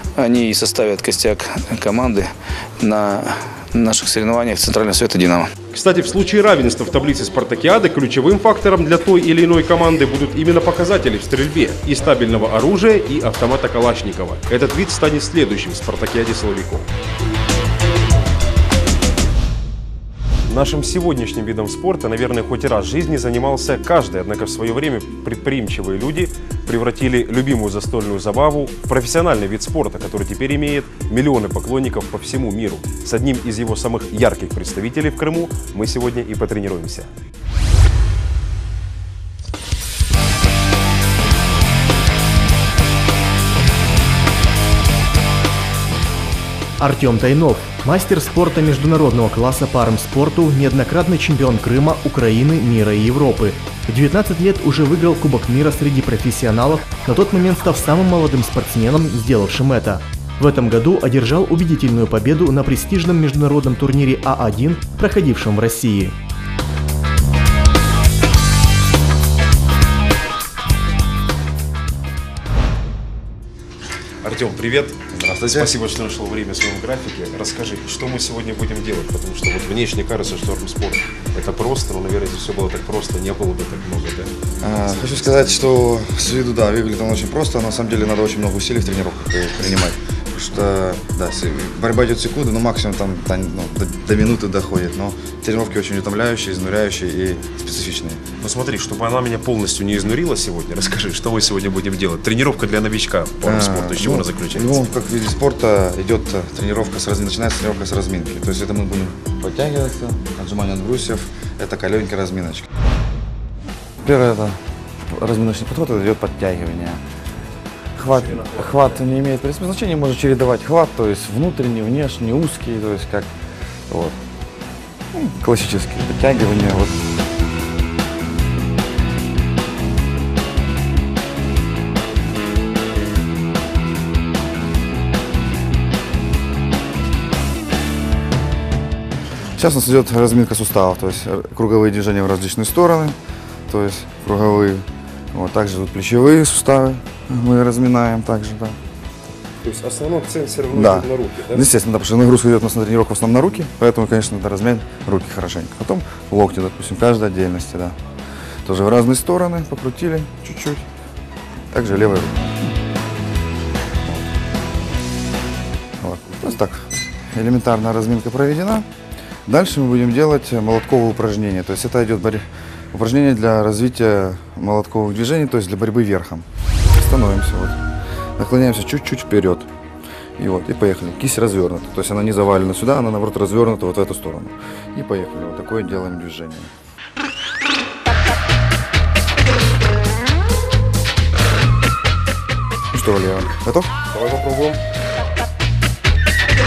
они и составят костяк команды на наших соревнованиях Центрального совета «Динамо». Кстати, в случае равенства в таблице спартакиады ключевым фактором для той или иной команды будут именно показатели в стрельбе и стабильного оружия, и автомата Калашникова. Этот вид станет следующим в спартакиаде силовиков. Нашим сегодняшним видом спорта, наверное, хоть и раз в жизни занимался каждый, однако в свое время предприимчивые люди превратили любимую застольную забаву в профессиональный вид спорта, который теперь имеет миллионы поклонников по всему миру. С одним из его самых ярких представителей в Крыму мы сегодня и потренируемся. Артем Тайнов, мастер спорта международного класса по армспорту, неоднократный чемпион Крыма, Украины, мира и Европы. В 19 лет уже выиграл Кубок мира среди профессионалов, на тот момент став самым молодым спортсменом, сделавшим это. В этом году одержал убедительную победу на престижном международном турнире А1, проходившем в России. Артем, привет. Здравствуйте. Спасибо, что нашел время в своем графике. Расскажи, что мы сегодня будем делать, потому что вот внешне кажется, что армспорт это просто, но, наверное, если все было так просто, не было бы так много, да? А, хочу сказать, что с виду, да, выглядит он очень просто, а на самом деле надо очень много усилий в тренировках принимать. Что, да, борьба идет секунды, но максимум там, ну, до, до минуты доходит. Но тренировки очень утомляющие, изнуряющие и специфичные. Ну смотри, чтобы она меня полностью не изнурила сегодня, расскажи, что мы сегодня будем делать? Тренировка для новичка по а, спорту, из чего ну, она заключается? Ну, как в виде спорта идет тренировка с начинается тренировка с разминки. То есть это мы будем подтягиваться, отжимания от брусьев, это каленькая разминочка. Первое это разминочный подход, это идет подтягивание. Хват, хват не имеет принципе значения, можно чередовать хват, то есть внутренний, внешний, узкий, то есть как вот. Ну, классические подтягивания. Вот. Сейчас у нас идет разминка суставов, то есть круговые движения в различные стороны, то есть круговые. Вот, также тут плечевые суставы мы разминаем также, да. То есть основной акцент все равно да. идет на руки, да? Естественно, да, потому что нагрузка идет у нас на тренировку в основном на руки, поэтому, конечно, надо размять руки хорошенько. Потом локти, допустим, каждой отдельности, да. Тоже в разные стороны покрутили чуть-чуть. Также левой рукой. Вот. То есть так, элементарная разминка проведена. Дальше мы будем делать молотковые упражнения. То есть это идет борь... упражнение для развития молотковых движений, то есть для борьбы верхом. Становимся вот. Наклоняемся чуть-чуть вперед. И вот, и поехали. Кисть развернута. То есть она не завалена сюда, она наоборот развернута вот в эту сторону. И поехали. Вот такое делаем движение. Ну что, Валера, готов? Давай попробуем.